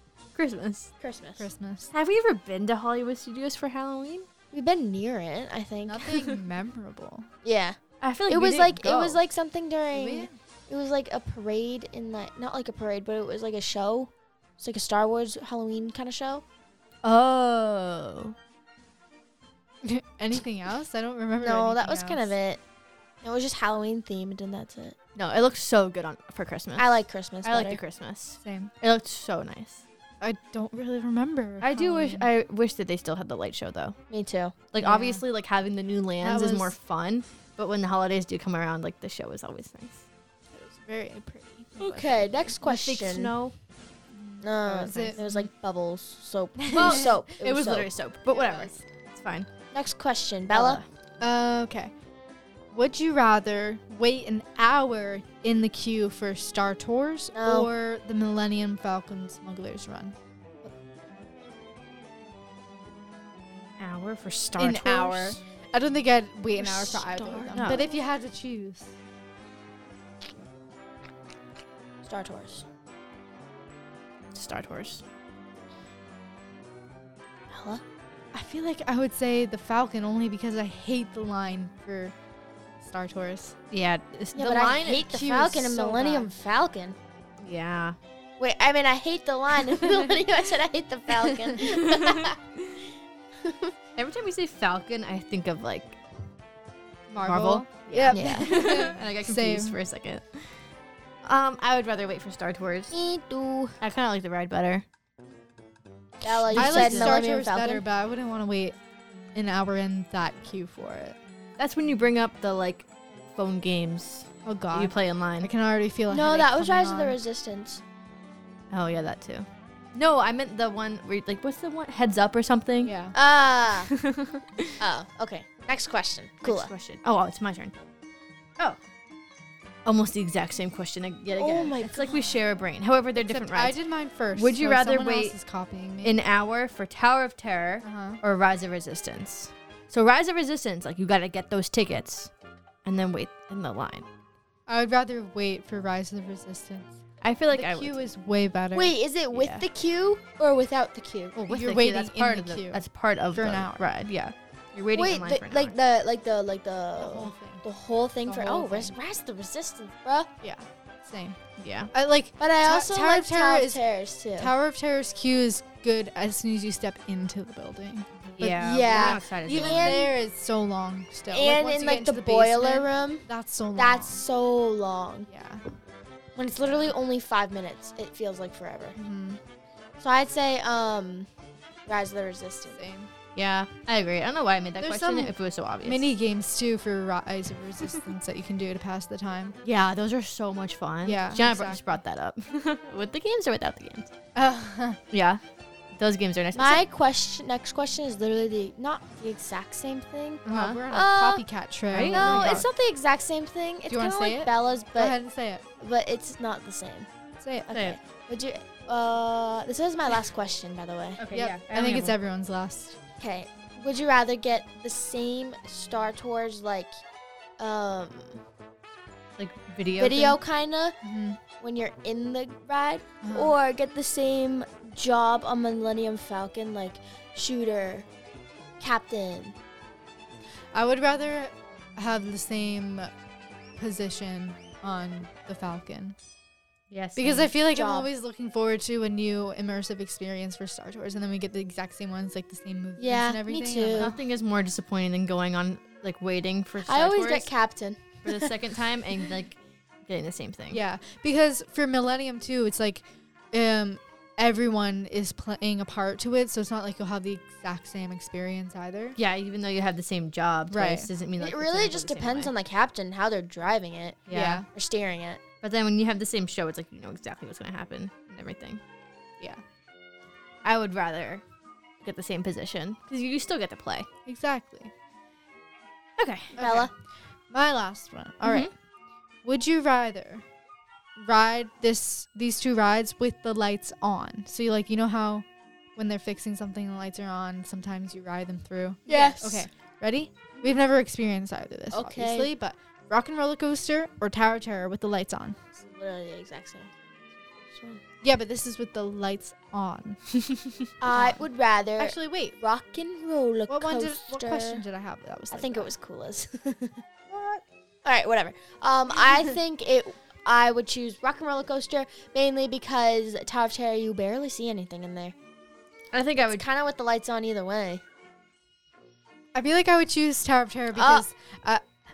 Christmas. Christmas. Christmas. Have we ever been to Hollywood Studios for Halloween? We've been near it, I think. Nothing memorable. Yeah, I feel like it we was didn't like it go. was like something during. Did It was like a parade in that, not like a parade, but it was like a show. It's like a Star Wars Halloween kind of show. oh. we? Anything else? I don't remember. No, that anything was kind of else. it. It was just Halloween themed, and that's it. No, it looked so good on for Christmas. I like Christmas. I like the better. Christmas. Same. It looked so nice. I don't really remember. I do wish Halloween. I wish that they still had the light show though. Me too. Like Yeah. obviously like having the new lands is was- more fun, but when the holidays do come around, like the show is always nice. It was very pretty. Okay, next The fake question. snow. No, That it was was, it. like bubbles, soap. It Well, was soap. It, was soap. literally soap, but It whatever. was. It's fine. Next question, Bella. Okay. Would you rather wait an hour in the queue for Star Tours No. or the Millennium Falcon Smuggler's Run? Hour for Star an Tours. hour. I don't think I'd wait an For hour for either Star- of them. No. But if you had to choose, Star Tours. Star Tours. Bella. I feel like I would say the Falcon only because I hate the line for Star Tours. Yeah, it's Yeah, the but I line. hate the queue Falcon is and so Millennium bad. Falcon. yeah. Wait, I mean I hate the line. and Millennium. I said I hate the Falcon. Every time we say Falcon, I think of like Marvel. Marvel? Yep. yeah. and I got confused Same. for a second. Um, I would rather wait for Star Tours. Me too. I kind of like the ride better. Bella, you I like said Star Millennium Tours Falcon. better, but I wouldn't want to wait an hour in that queue for it. That's when you bring up the like phone games Oh that you God, play I online. can already feel. a No, headache that was coming Rise of the on. Resistance. Oh yeah, that too. No, I meant the one where you- like what's the one Heads Up or something. Yeah. Ah. oh, okay. Next question. Next Kula. question. Oh, wow, it's my turn. Oh. Almost the exact same question ag- yet Oh again. my it's like we share a brain. However, they're different Except I rides. did mine first. Would you so rather someone else wait is copying me? An hour for Tower of Terror uh-huh. or Rise of Resistance. So Rise of Resistance, like you gotta get those tickets, and then wait in the line. I would rather wait for Rise of the Resistance. I feel like the I queue would. is way better. Wait, is it with Yeah. the queue or without the queue? Well, Oh, with You're the queue, that's waiting in part the of the queue that's part of for the an hour. ride. Yeah, you're waiting Wait, in line the, for an like hour. the like the like the the the whole thing. whole thing The for whole oh res- thing. Rise of the Resistance, bruh. Yeah, same. yeah, I like But I Ta- also Tower of like Terror Tower of is- Terrors too. Tower of Terror's queue is good as soon as you step into the building. But yeah, yeah, we're outside of the Even line. And- there is so long still. and once in you like get the, into boiler basement, room, That's so long. that's so long. yeah. When it's literally only five minutes, it feels like forever. Mm-hmm. So I'd say um, Rise of the Resistance. Same. Yeah, I agree. I don't know why I made that There's question some if it was so obvious. Mini games too for Rise of Resistance that you can do to pass the time. Yeah, those are so much fun. Yeah, Gianna brought- just brought that up. With the games or without the games? Uh, Yeah. Those games are nice. My question, next question is literally the, not the exact same thing. wow, we're on a Uh, copycat trail. Right? Oh No, my it's God. not the exact same thing. It's you wanna kind of say like it? Bella's, Go ahead but and say it. but it's not the same. Say it. Okay. Would you? Uh, this is my last question, by the way. Okay, Yep. I think it's everyone's last. Okay. Would you rather get the same Star Tours like um like video. video kinda Mhm. when you're in the ride Uh-huh. or get the same job on Millennium Falcon like shooter, captain. I would rather have the same position on the Falcon Yes. because I feel like I'm Job. always looking forward to a new immersive experience for Star Tours, and then we get the exact same ones, like the same movies Yeah, and me everything. I'm too. like, nothing is more disappointing than going on like waiting for. I always Centaurs get captain. for the second time and like getting the same thing. "Oh, Yeah, because for Millennium too, it's like um everyone is playing a part to it, so it's not like you'll have the exact same experience either. Yeah, even though you have the same job, Right. twice doesn't mean like It really just depends on the captain how they're driving it Yeah. or steering it. But then when you have the same show, it's like you know exactly what's going to happen and everything. Yeah. I would rather get the same position because you still get to play. Exactly. Okay. Bella, Mm-hmm. My last one. All right. Would you rather ride this these two rides with the lights on? So you like you know how when they're fixing something the lights are on, sometimes you ride them through. Yes. Okay. Ready? We've never experienced either of this, Okay. obviously, but rock and roller coaster or Tower Terror with the lights on. it's literally the exact same. This one. Yeah, but this is with the lights on. I would rather Actually, wait. rock and roller What one coaster. did? What question did I have that was? I like think that? it was coolest. All right, whatever. Um, I think it. I would choose Rock and Roller Coaster mainly because Tower of Terror. You barely see anything in there. I think I would It's kind of with the lights on either way. I feel like I would choose Tower of Terror because uh,